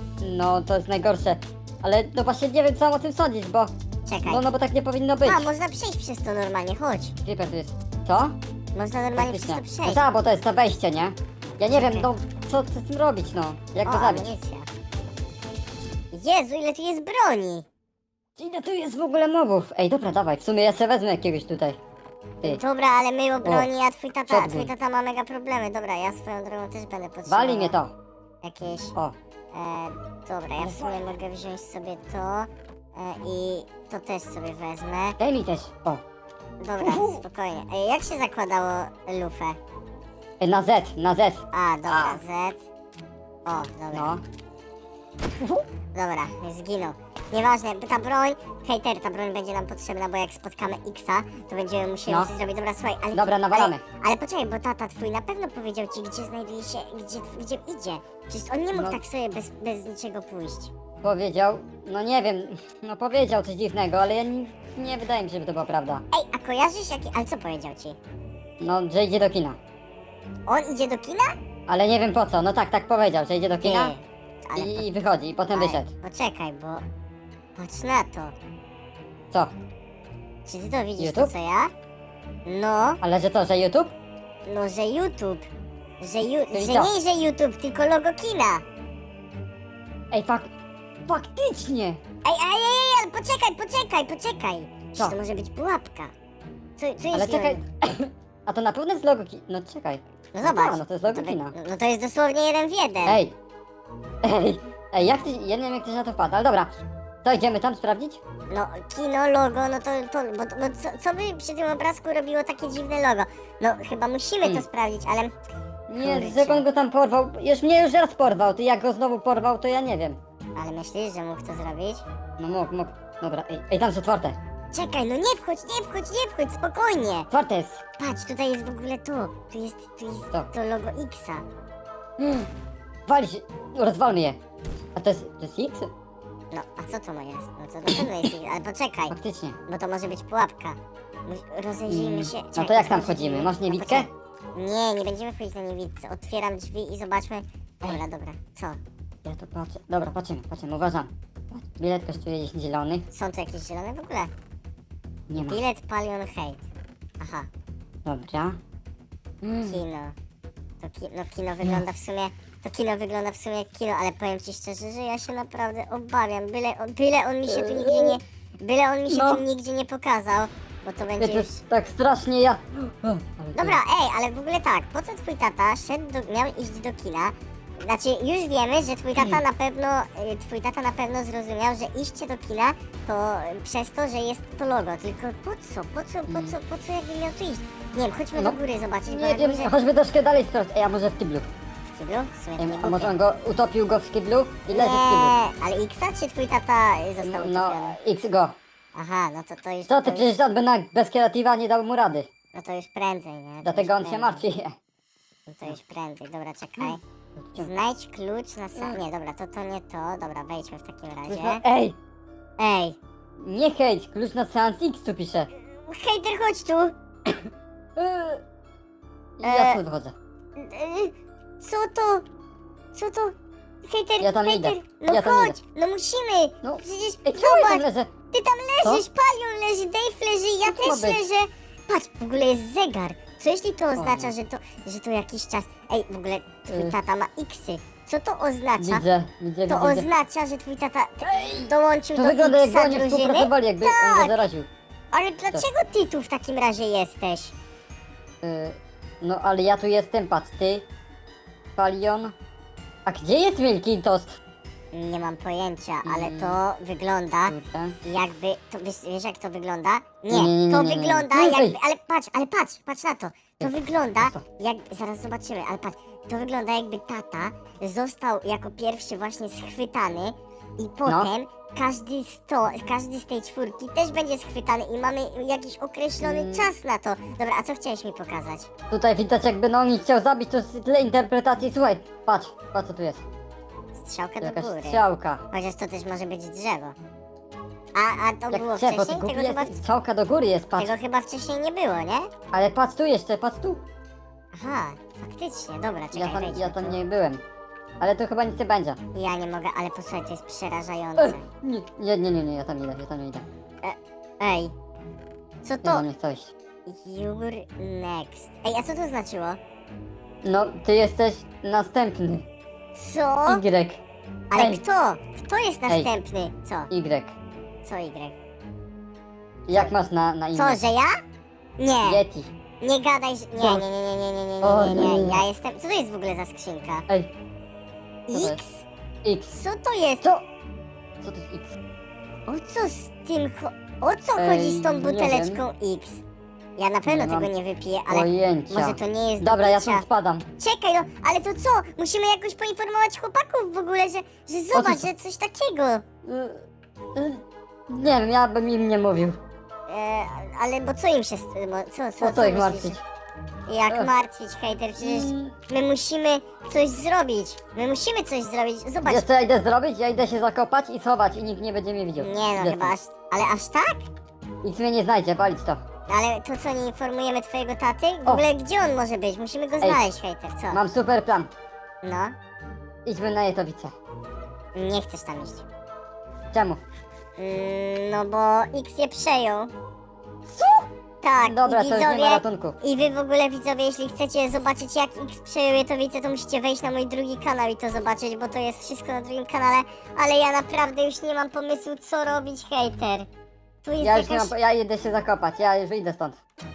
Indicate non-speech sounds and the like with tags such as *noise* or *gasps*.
No to jest najgorsze. Ale no właśnie nie wiem co mam o tym sądzić, bo. Czekaj. No, no bo tak nie powinno być. A, można przejść przez to normalnie, chodź. Creeper tu jest. Co? Można normalnie przez to No przejść. tak, bo to jest to wejście, nie? Ja nie wiem, no co, co z tym robić, no. Jak o, go zabić? amunicja. Jezu, ile tu jest broni! Ile tu jest w ogóle mobów? Ej, dobra, dawaj, w sumie ja sobie wezmę jakiegoś tutaj. Ty, Dobra, ale my o broni, a twój tata, shotgun. twój tata ma mega problemy. Dobra, ja swoją drogą też będę potrzebował. wali mnie to. Jakieś... O, E, dobra, ja w sumie mogę wziąć sobie to e, i to też sobie wezmę. daj mi też. O, Dobra, spokojnie. Ej, jak się zakładało lufę? E, Na Z, na Z. A, dobra, A. Z. O, dobra. No. Dobra, zginął. Nieważne, ta broń, hejter, ta broń będzie nam potrzebna, bo jak spotkamy Xa, to będziemy musieli No. coś zrobić. Dobra, słuchaj, ale... Dobra, nawalamy. Ale, ale poczekaj, bo tata twój na pewno powiedział ci, gdzie znajduje się, gdzie, gdzie idzie. Przecież on nie mógł No. tak sobie bez, bez niczego pójść. Powiedział, no nie wiem, no powiedział coś dziwnego, ale ja nie, nie wydaje mi się, że to była prawda. Ej, a kojarzysz jaki... Ale co powiedział ci? No, że idzie do kina. On idzie do kina? Ale nie wiem po co, no tak, tak powiedział, że idzie do kina Ty, ale i, i wychodzi, i potem Ale wyszedł. Poczekaj, bo... Patrz na to. Co? Czy ty to widzisz, YouTube? to co ja? No, Ale że co, że YouTube? no, że YouTube. Że, ju, Czyli że co? nie, że YouTube, tylko logo kina. Ej, fak... Faktycznie! Ej, ej, ej, ale poczekaj, poczekaj, poczekaj. Co? to może być pułapka. Co, co Ale jeśli czekaj, a to na pewno jest logo ki... No czekaj. No zobacz. A, no to jest logo wy- kina. No to jest dosłownie jeden w jeden. Ej! Ej! Ej, jak ty... Ja nie wiem jak ty na to wpadł, ale dobra. To idziemy tam sprawdzić? No, kino, logo, no to, to bo, bo co, co by przy tym obrazku robiło takie dziwne logo? No, chyba musimy Hmm. to sprawdzić, ale... Nie, Kurczę. że on go tam porwał. Już mnie już raz porwał, ty jak go znowu porwał, to ja nie wiem. Ale myślisz, że mógł to zrobić? No mógł, mógł. Dobra, ej, ej tam jest otwarte. Czekaj, no nie wchodź, nie wchodź, nie wchodź, spokojnie. Otwarte jest. Patrz, tutaj jest w ogóle to. Tu jest, tu jest Co? to logo Xa. Mm. Wali się, rozwalmy je. A to jest, to jest X? No, a co to ma jest? No to na pewno jest X, ale poczekaj, Faktycznie. bo to może być pułapka. Mu- Rozejrzyjmy Mm. się. No to jak tam wchodzimy? Masz no niewidkę? Nie, nie będziemy wchodzić na niewidce. Otwieram drzwi i zobaczmy. Dobra, dobra, co? Ja to patrzę. Dobra, patrzymy, patrzymy, uważam. Bilet kosztuje 10 zielonych. Są tu jakieś zielone w ogóle? Nie ma. Bilet Palion Hate. Aha, Dobra. Mm. kino. To ki no kino wygląda w sumie... To kino wygląda w sumie jak kino, ale powiem ci szczerze, że ja się naprawdę obawiam. Byle on, byle on mi się tu nigdzie nie... Byle on mi się No. tu nigdzie nie pokazał, bo to będzie już... tak strasznie ja... O, *gasps* ale to- Dobra, ej, ale w ogóle tak, po co twój tata szedł do, miał iść do kina? Znaczy, już wiemy, że twój tata na pewno, y, twój tata na pewno zrozumiał, że iście do kina to y, przez to, że jest to logo, tylko po co, po co, po co, po co jakby miał tu iść? Nie wiem, chodźmy No, do góry zobaczyć, bo Nie wiem, górze... chodźmy troszkę dalej sprawdzić. Ej, a może w kiblu? W kiblu? W sumie to Ej, nie a może on go utopił go w kiblu i leży w kiblu? Nie, ale Xa czy twój tata y, został No, utopiony? X go. Aha, no to to już... Co ty, to już, przecież on by na, bez kreatywa nie dał mu rady. No to już prędzej, nie? To Dlatego już on się prędzej. martwi. No to już prędzej, dobra, czekaj. *laughs* Znajdź klucz na sam... Nie, dobra, to to nie to. Dobra, wejdźmy w takim razie. Ej, Ej! nie hejt, klucz na seans X tu pisze. Hejter, chodź tu! Eee, E, Ja tu wychodzę. Yy, Co to? Co to? Hejter, Ja tam hejter! idę. No Ja tam chodź! No musimy! No. Przecież Ej, co ja tam zobacz! leżę? Ty tam leżysz? Palion leży, Dave leży, ja Co to ma też być? leżę! Patrz, w ogóle jest zegar! Co jeśli to oznacza, że to, że to jakiś czas... Ej, w ogóle twój Y. tata ma Xy. Co to oznacza? Widzę, widzę, To widzę. oznacza, że twój tata dołączył To do wygląda jakby Xa oni drużyny? współpracowali, jakby on Tak. go zaraził. Ale dlaczego ty tu w takim razie jesteś? Yy, no ale ja tu jestem, patrz, ty, Palion. A gdzie jest Milky Toast? Nie mam pojęcia, ale Mm. to wygląda Kurde. jakby... To, wiesz, wiesz jak to wygląda? Nie, Nie, nie, nie, to nie, nie. wygląda Ej, jakby... Ale patrz, ale patrz, patrz na to. To wygląda co? jak... Zaraz zobaczymy, ale patrz. To wygląda jakby tata został jako pierwszy właśnie schwytany No. i potem każdy, sto, każdy z tej czwórki też będzie schwytany i mamy jakiś określony Mm. czas na to. Dobra, a co chciałeś mi pokazać? Tutaj widać jakby no on ich chciał zabić, to jest tyle interpretacji. Słuchaj, patrz, patrz co tu jest. Strzałka do Jakaś góry. strzałka. Chociaż to też może być drzewo. A, a to Jak było wcześniej? tylko Tego chyba, jest, strzałka do góry jest, patrz. tego chyba wcześniej nie było, nie? Ale patrz tu jeszcze, patrz tu. Aha, faktycznie, dobra, czekaj, Ja tam, wejdźmy ja tam tu. nie byłem. Ale to chyba nic nie będzie. Ja nie mogę, ale posłuchaj, to jest przerażające. Nie, nie, nie, nie, nie, ja tam idę, ja tam nie idę. Ej, co Ja to? tam nie chcę iść. You're next. Ej, a co to znaczyło? No, ty jesteś następny. Co? Y. Ale Ej. kto? Kto jest Ej. następny? Co? Y. Co Y? Jak masz na, na imię? Co, że ja? Nie, Yeti. nie gadaj, że... Nie, nie, nie, nie, nie, nie, nie, O, nie, nie, nie, nie, ja jestem... Co to jest w ogóle za skrzynka? Ej, to jest? X? X. Co to jest? Co? Co to jest X? O co z tym cho- O co Ej, chodzi z tą nie buteleczką X? Ja na pewno Nie mam tego nie wypiję, ale Pojęcia. może to nie jest Dobra, do ja picia. stąd spadam. Czekaj, no, ale to co? Musimy jakoś poinformować chłopaków w ogóle, że, że zobacz, co- że coś takiego. Y, y, Nie wiem, ja bym im nie mówił. E, ale bo co im się... st- bo Co, co, Po co ich myślisz? martwić? Jak Ech. martwić, hejter? Przecież Mm. my musimy coś zrobić. My musimy coś zrobić. Zobacz. Wiesz co ja idę zrobić? Ja idę się zakopać i schować i nikt nie będzie mnie widział. Nie no, chyba aż... Ale aż tak? Nic mnie nie znajdzie, palić to. Ale to co, nie informujemy twojego taty? W O. ogóle gdzie on może być? Musimy go znaleźć, hejter, co? Mam super plan. No, Idźmy na Jetowice. nie chcesz tam iść. Czemu? Mm, no bo X je przejął. Co? Tak, Dobra, i to już nie ma widzowie... ratunku. I wy w ogóle widzowie, jeśli chcecie zobaczyć jak X przejął Jetowice, to musicie wejść na mój drugi kanał i to zobaczyć, bo to jest wszystko na drugim kanale, ale ja naprawdę już nie mam pomysłu co robić, hejter. Tu jest Ja już nie jakaś... mam, ja idę się zakopać, ja już idę stąd.